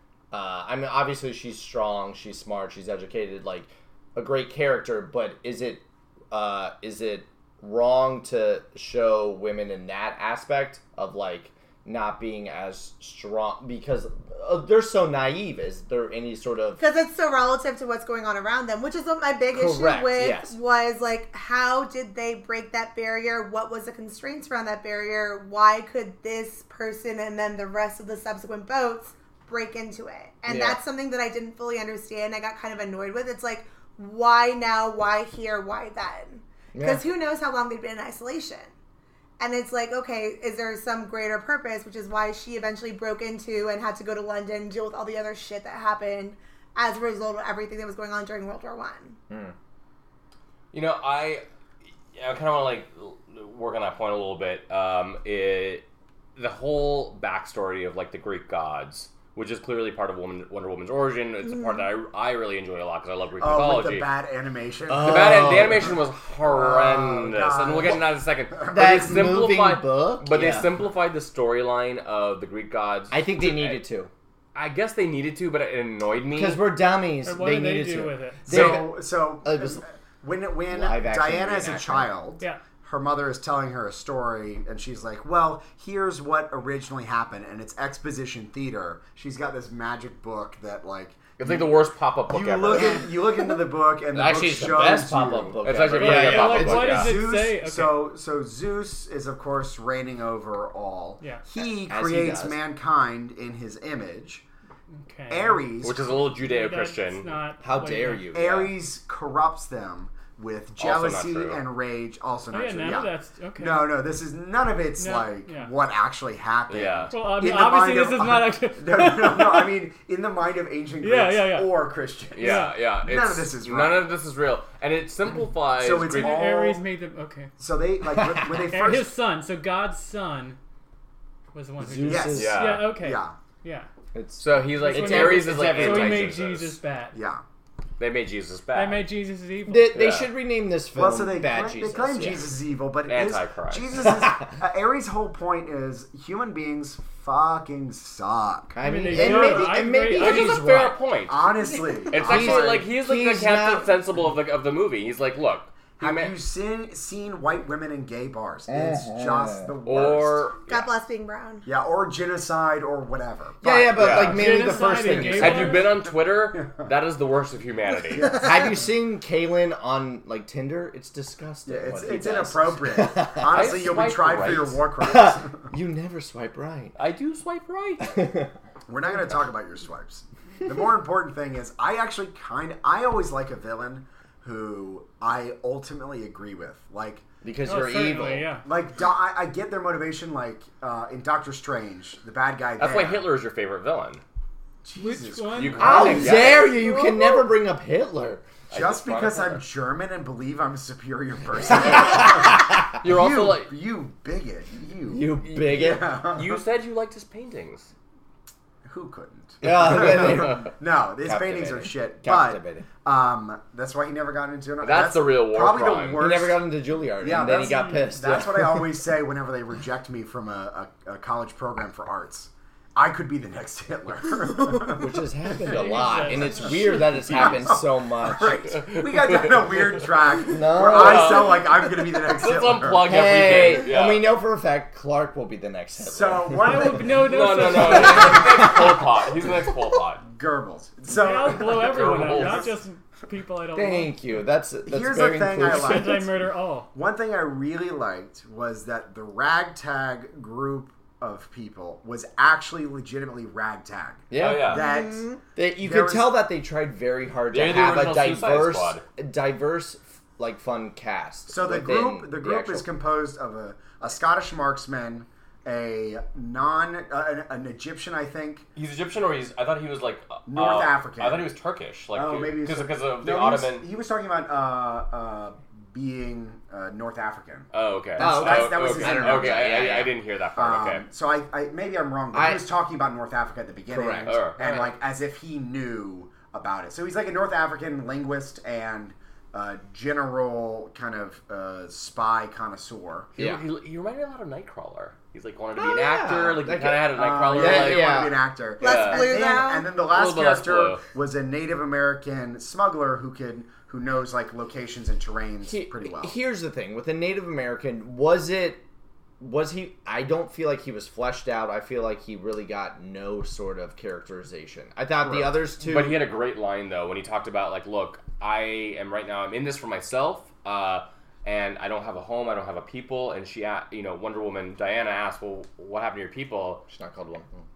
Uh, I mean, obviously she's strong, she's smart, she's educated, like a great character. But is it uh, is it wrong to show women in that aspect of like not being as strong because uh, they're so naive? Is there any sort of because it's so relative to what's going on around them, which is what my big Correct, issue with yes. was like, how did they break that barrier? What was the constraints around that barrier? Why could this person and then the rest of the subsequent boats break into it? And Yeah. that's something that I didn't fully understand. I got kind of annoyed with. It's like, why now? Why here? Why then? Because who knows how long they've been in isolation. And it's like, okay, is there some greater purpose? Which is why she eventually broke into and had to go to London and deal with all the other shit that happened as a result of everything that was going on during World War One. You know, I I kind of want to like l- work on that point a little bit. Um, it the whole backstory of like the Greek gods, which is clearly part of Woman, Wonder Woman's origin. It's a part that Mm. I, I really enjoy a lot because I love Greek Oh, with mythology. the bad animation. The, bad, Oh. the animation was horrendous, Oh, God. and we'll get into that in a second. But That moving book? but Yeah. they simplified the storyline of the Greek gods. I think they needed to I guess they needed to, but it annoyed me. because we're dummies. And what they did they needed do to. with it? So, so Uh, it was when when live action Diana is a reenactment. child, Yeah. her mother is telling her a story, and she's like, "Well, here's what originally happened," and it's exposition theater. She's got this magic book that like it's like the worst pop-up book you ever. look in, you look into the book, and the Actually, book it's the shows best you- pop-up book. It's ever. actually really Yeah, good yeah, pop-up like, book. what yeah. is it? Zeus, say? Okay. So so Zeus is of course reigning over all. Yeah. He As he creates does. mankind in his image. Okay. Ares Which is a little That's Judeo-Christian. not How what dare you? Aries corrupts them Also with not jealousy true. and rage. Also Oh, not yeah, true. now yeah. that's okay. No, no, this is none of it's No, like yeah. what actually happened. Yeah. Well, I mean, In the obviously, mind this of- is not actually. no, no, no, no, I mean, in the mind of ancient Greeks Yeah, yeah, yeah. or Christians. Yeah, yeah. None it's- of this is None right. of this is real, and it simplifies. So it's Greek- all- Ares made them. Okay. So they like when- when they And his first. son. So God's son was the one who. did Zeus Yes. is- Yeah. Yeah. Okay. Yeah, Yeah. It's so he's like It's Aries is every- like it's So he every- made anti-Jesus. Jesus bad. yeah. They made Jesus bad. They made Jesus is evil. They, they Yeah. should rename this film Well, so they, Bad cla- Jesus. they claim yeah. Jesus is evil, but it is Antichrist. Jesus is uh, Aries' whole point is human beings fucking suck. I mean, mean, and they do. maybe, I and maybe agree. Which he's is a fair right. point. Honestly, It's I'm actually sorry. like he's like He's the captain not- sensible of the of the movie. He's like, look, Have ma- you seen seen white women in gay bars? It's Uh-huh. just the worst. Or God bless being brown. yeah, or genocide or whatever. yeah, yeah, but Yeah. like mainly the Genocide first thing. and you gay said. Have you been on Twitter? That is the worst of humanity. Have you seen Kaylin on like Tinder? It's disgusting. Yeah, it's what he it's does. inappropriate. Honestly, I you'll be swipe tried for right. your war crimes. You never swipe right. I do swipe right. We're not going to talk about your swipes. The more important thing is, I actually kind I always like a villain who I ultimately agree with. Like, Because Oh, you're certainly, evil. Yeah. like Do- I, I get their motivation. Like uh, in Doctor Strange, the bad guy. That's there. why Hitler is your favorite villain. Jesus Which one? You How Oh, Yeah. dare you? You can never bring up Hitler. Just just brought because up I'm Hitler. German and believe I'm a superior person. You're also you, like you bigot. You. You bigot. you said you liked his paintings. Who couldn't? Yeah. No, his paintings are Captivating. shit. Captivating. But um, that's why he never got into an. That's, the real war Probably crime. the He worst. he never got into Juilliard, Yeah, and then he that's- got pissed. That's yeah. what I always say whenever they reject me from a, a, a college program for arts. I could be the next Hitler. Which has happened a Jesus. lot, and it's weird that it's happened so much. right. We got down a weird track No. where I sound like I'm going to be the next Let's Hitler. unplug Hey, everything. Yeah. and we know for a fact Clark will be the next Hitler. So one I of will, the no, no, no, no, such no. thing. He's the next Pol Pot. He's the next Pol Pot. Goebbels. So I'll blow everyone up, Goebbels. not just people I don't like. thank you. That's that's Here's very the thing I inclusive. like. Should I murder all? One thing I really liked was that the ragtag group of people was actually legitimately ragtag. Yeah, Oh yeah. That They- you There could was- tell that they tried very hard to They're the have a original Suicide diverse, Squad. diverse, f- like fun cast. so the within group the group is actual- composed of a, a Scottish marksman, a non uh, an, an Egyptian I think. He's Egyptian, or he's? I thought he was like uh, North African. I thought he was Turkish, like Oh, maybe because it's- of the No, he was- Ottoman. He was, talking about uh, uh, being uh, North African. Oh, okay. That's- that's- that was okay. his okay. interview. I, Yeah, I, yeah. I didn't hear that part. Um, okay. So I, I maybe I'm wrong, but I- he was talking about North Africa at the beginning, Correct. Alright, and alright. like as if he knew about it. So he's like a North African linguist and uh, general kind of uh, spy connoisseur. He- Yeah. He, he reminded me a lot of Nightcrawler. He's like wanted to be Oh, an yeah. actor. Like he Like kind of a- had a Nightcrawler. Uh, yeah, like, he wanted to be an actor. Less Yeah. blue and, then, though. and then the A last little bit less character blue. was a Native American smuggler who could who knows like locations and terrains He- pretty well. Here's the thing: with a Native American, was it? Was he? I don't feel like he was fleshed out. I feel like he really got no sort of characterization. I thought the others too. But he had a great line though when he talked about like, look, I am right now. I'm in this for myself, uh, and I don't have a home. I don't have a people. And she, a- you know, Wonder Woman Diana asked, well, what happened to your people? She's not called one.